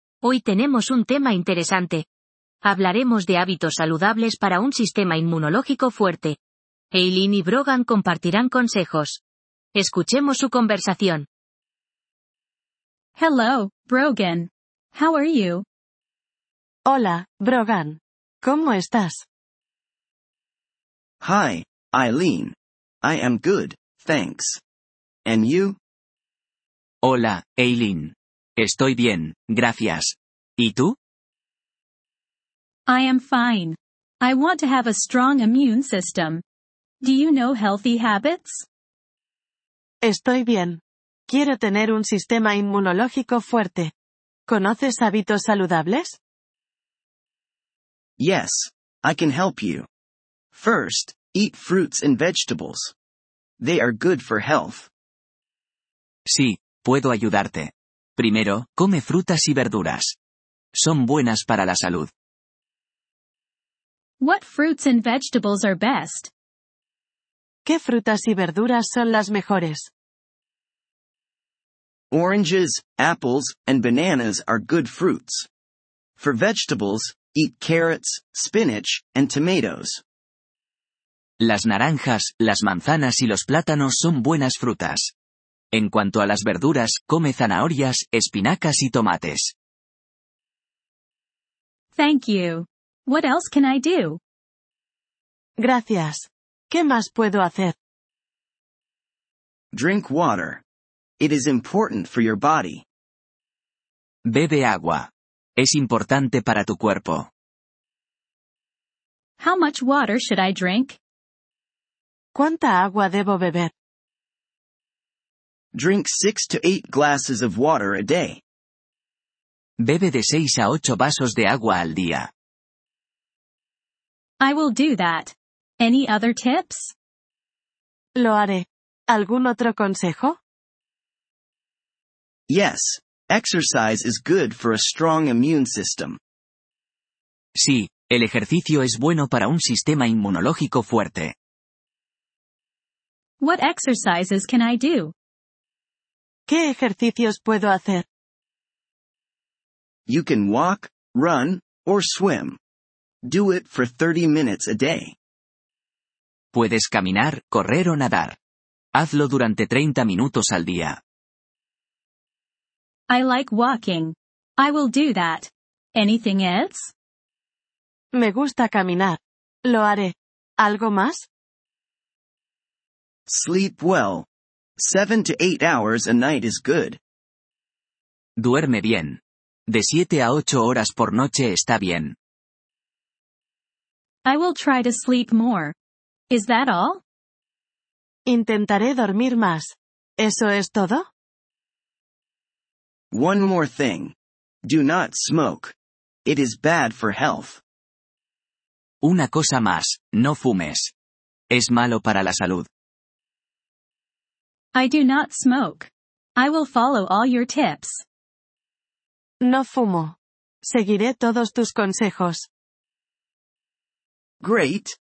Hoy tenemos un tema interesante. Hablaremos de hábitos saludables para un sistema inmunológico fuerte. Eileen y Brogan compartirán consejos. Escuchemos su conversación. Hello, Brogan. How are you? Hola, Brogan. ¿Cómo estás? Hi, Eileen. I am good, thanks. And you? Hola, Eileen. Estoy bien, gracias. ¿Y tú? I am fine. I want to have a strong immune system. Do you know healthy habits? Estoy bien. Quiero tener un sistema inmunológico fuerte. ¿Conoces hábitos saludables? Yes, I can help you. First, eat fruits and vegetables. They are good for health. Sí, puedo ayudarte. Primero, come frutas y verduras. Son buenas para la salud. What fruits and vegetables are best? ¿Qué frutas y verduras son las mejores? Oranges, apples, and bananas are good fruits. For vegetables, eat carrots, spinach, and tomatoes. Las naranjas, las manzanas y los plátanos son buenas frutas. En cuanto a las verduras, come zanahorias, espinacas y tomates. Thank you. What else can I do? Gracias. ¿Qué más puedo hacer? Drink water. It is important for your body. Bebe agua. Es importante para tu cuerpo. How much water should I drink? ¿Cuánta agua debo beber? Drink 6 to 8 glasses of water a day. Bebe de 6 a 8 vasos de agua al día. I will do that. Any other tips? Lo haré. ¿Algún otro consejo? Yes, exercise is good for a strong immune system. Sí, el ejercicio es bueno para un sistema inmunológico fuerte. What exercises can I do? ¿Qué ejercicios puedo hacer? You can walk, run, or swim. Do it for 30 minutes a day. Puedes caminar, correr o nadar. Hazlo durante 30 minutos al día. I like walking. I will do that. Anything else? Me gusta caminar. Lo haré. ¿Algo más? Sleep well. 7 to 8 hours a night is good. Duerme bien. De 7 a 8 horas por noche está bien. I will try to sleep more. Is that all? Intentaré dormir más. ¿Eso es todo? One more thing. Do not smoke. It is bad for health. Una cosa más, no fumes. Es malo para la salud. I do not smoke. I will follow all your tips. No fumo. Seguiré todos tus consejos. Great.